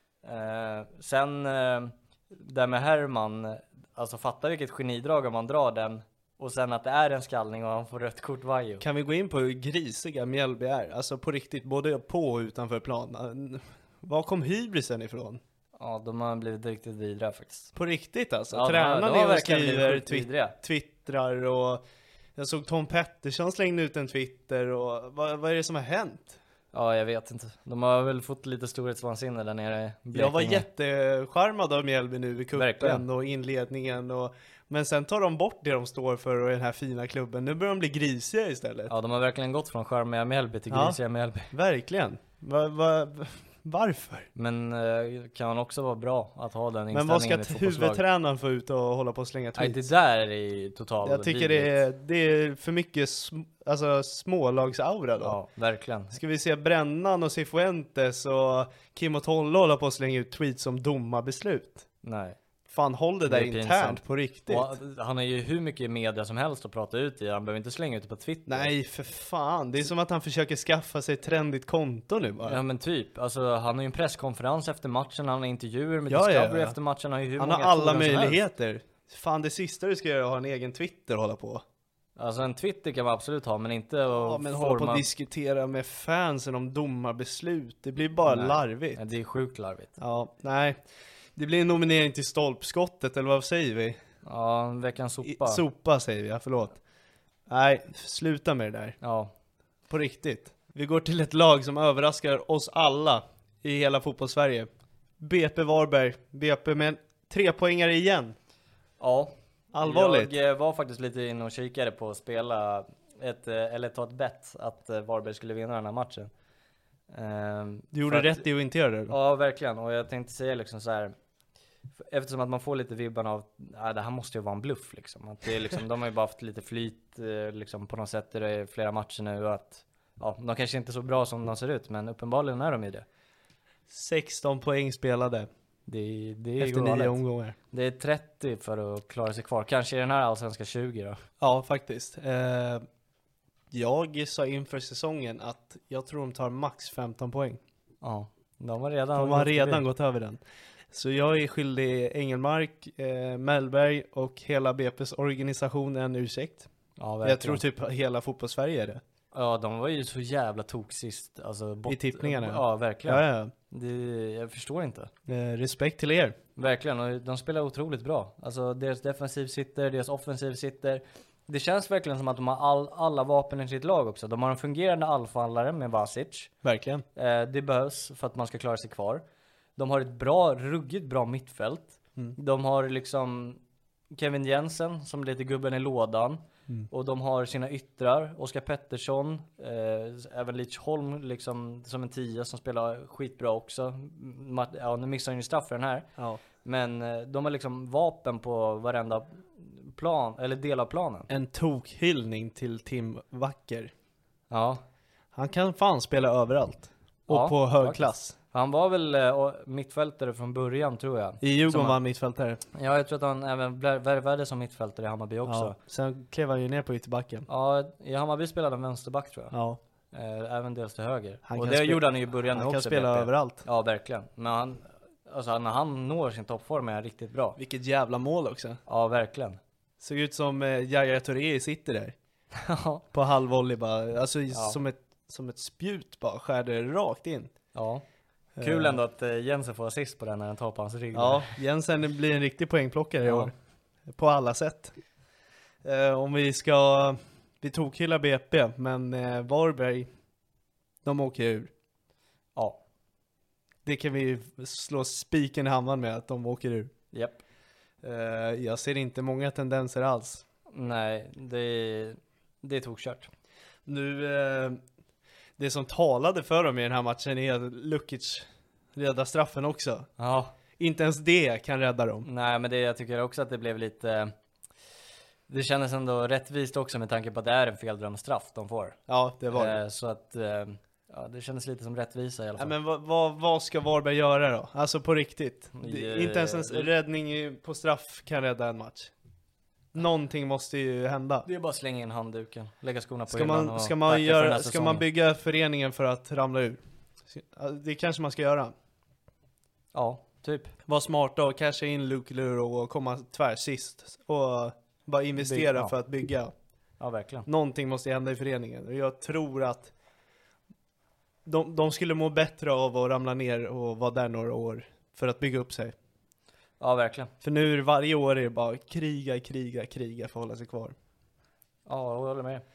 Mm. Eh, sen eh, där med Herman, alltså fatta vilket genidrag om man drar den och sen att det är en skallning och han får rött kort Vaiho. Kan vi gå in på hur grisiga Mjällby är? Alltså på riktigt, både på och utanför plan. Var kom hybrisen ifrån? Ja, de har blivit riktigt vidriga faktiskt. På riktigt alltså? Ja, de har- Tränar de har ni och verkligen blivit skriver, sjukt vidriga. twitt- twittrar och... Jag såg Tom Pettersson slängde ut en twitter och vad, vad är det som har hänt? Ja, jag vet inte. De har väl fått lite storhetsvansinne där nere i Jag var Blekinge. jättecharmad av Mjällby nu i cupen Verkligen. och inledningen och... Men sen tar de bort det de står för och den här fina klubben. Nu börjar de bli grisiga istället. Ja, de har verkligen gått från charmiga Mjällby till Ja. grisiga Mjällby. Verkligen. Va, va, Varför? Men eh, kan också vara bra att ha den Men inställningen vad i ska ett fotbollslag? huvudtränaren få ut och hålla på och slänga Nej, tweets? det där är totalt Jag tycker det är, det är för mycket sm- alltså, smålagsaura då. Ja, verkligen. Ska vi se Brännan och Cifuentes och Kim och Tolle hålla på och slänga ut tweets om domarbeslut? Nej. Fan håll det, Det där är internt pinsamt. på riktigt. Och han är ju hur mycket i media som helst att prata ut i, han behöver inte slänga ut det på Twitter. Nej för fan, det är som att han försöker skaffa sig ett trendigt konto nu bara. Ja men typ, alltså han har ju en presskonferens efter matchen, han har intervjuer med Ja, ja, Discovery ja. efter matchen, han har ju hur han har många alla forum som helst. möjligheter. Fan det sista du ska göra är att ha en egen Twitter och hålla på. Alltså en Twitter kan man absolut ha, men inte Ja att men hålla på forma... och diskutera med fansen om domarbeslut, det blir bara Nej. larvigt. Ja, det är sjukt larvigt. Ja, nej. Det blir en nominering till stolpskottet, eller vad säger vi? Ja, en veckans I, sopa. sopa säger vi, ja, förlåt. Nej, sluta med det där. Ja, På riktigt. Vi går till ett lag som överraskar oss alla i hela fotbollssverige. BP Varberg. BP med tre poängar igen. Ja. Allvarligt. Jag eh, var faktiskt lite inne och kikade på att spela ett, eh, eller ta ett bett att eh, Varberg skulle vinna den här matchen. Ehm, Du gjorde för att- rätt i att inte göra det. då. Ja, verkligen. Och jag tänkte säga liksom så här. för- Eftersom att man får lite vibban av, nej det här måste ju vara en bluff liksom. Att det är liksom de har ju bara haft lite flyt eh, liksom på något sätt i det- flera matcher nu. och Att, ja, de kanske inte är så bra som de ser ut, men uppenbarligen är de ju det. 16 poäng spelade Det, det är efter ju galet. nio omgångar. Det är 30 för att klara sig kvar. Kanske i den här allsvenska 20 då. Ja, faktiskt. Eh, jag sa inför säsongen att jag tror de tar max 15 poäng. Ja, de har redan, De har gått redan förbi. gått över den. Så jag är skyldig Engelmark, eh, Mellberg och hela BP's organisation en ursäkt. Ja, Jag verkligen. tror typ hela fotbollssverige är det. Ja, de var ju så jävla toksist. Alltså, bot- I tippningarna, ja. Ja, verkligen. Ja, ja. Det, jag förstår inte. Eh, respekt till er. Verkligen, och de spelar otroligt bra. Alltså deras defensiv sitter, deras offensiv sitter. Det känns verkligen som att de har all, alla vapen i sitt lag också. De har en fungerande anfallare med Vasic. Verkligen. Eh, det behövs för att man ska klara sig kvar. De har ett bra, ruggigt bra mittfält. Mm. De har liksom Kevin Jensen som är lite gubben i lådan. Mm. Och de har sina yttrar. Oskar Pettersson, eh, även Leach Holm liksom som en tia som spelar skitbra också. Mart- ja, nu missar han ju straff för den här. Ja. Men eh, de har liksom vapen på varenda plan, eller del av planen. En tokhyllning till Tim Wacker. Ja. Han kan fan spela överallt. Och Ja, på hög faktiskt. klass. Han var väl eh, och- mittfältare från början tror jag. I Djurgården Som- var han mittfältare. Ja, jag tror att han även blä- värvades som mittfältare i Hammarby också. Ja. Sen klev han ju ner på ytterbacken. Ja, i Hammarby spelade han vänsterback tror jag. Ja. Eh, även dels till höger. Han och kan det spe- gjorde han ju i början Han också. kan spela BP. överallt. Ja, verkligen. Men han, alltså, när han når sin toppform är han riktigt bra. Vilket jävla mål också. Ja, verkligen. Såg ut som eh, Yahya Touré sitter där. ja. På halvvolley bara, alltså som, ett, som ett spjut bara, skär det rakt in. ja. Kul ändå att eh, Jensen får assist på den när han tar på hans rygg. Ja, Jensen blir en riktig poängplockare i Ja. år. På alla sätt. Eh, om vi ska, vi tokhyllar BP, men eh, Varberg, de åker ur. Ja, Det kan vi slå spiken i hammaren med, att de åker ur. japp. Eh, jag ser inte många tendenser alls. Nej, det, det är tokkört. Nu, eh, det som talade för dem i den här matchen är att Lukic räddar straffen också. Ja, Inte ens det kan rädda dem. nej men det, jag tycker också att det blev lite... Det kändes ändå rättvist också med tanke på att det är en feldömd straff de får. Ja, det var det. Eh, Så att, eh, ja det kändes lite som rättvisa i alla Ja, fall. men vad, vad, vad ska Varberg göra då? Alltså på riktigt. Det, Eh, inte ens en s- räddning i- på straff kan rädda en match. Någonting måste ju hända. Det är bara att slänga in handduken, lägga skorna på Ska hyllan man, och ska tacka man, för den göra, här ska säsongen. man bygga föreningen för att ramla ur? Ja, Det kanske man ska göra. Ja, typ. Var smarta och casha in Luke Luro och komma tvärsist. Och bara investera Bygg- ja. för att bygga. Ja verkligen. Någonting måste hända i föreningen. Och jag tror att de, de skulle må bättre av att ramla ner och vara där några år. För att bygga upp sig. Ja verkligen. För nu är det varje år är det bara kriga, kriga, kriga för att hålla sig kvar. Ja, jag håller med.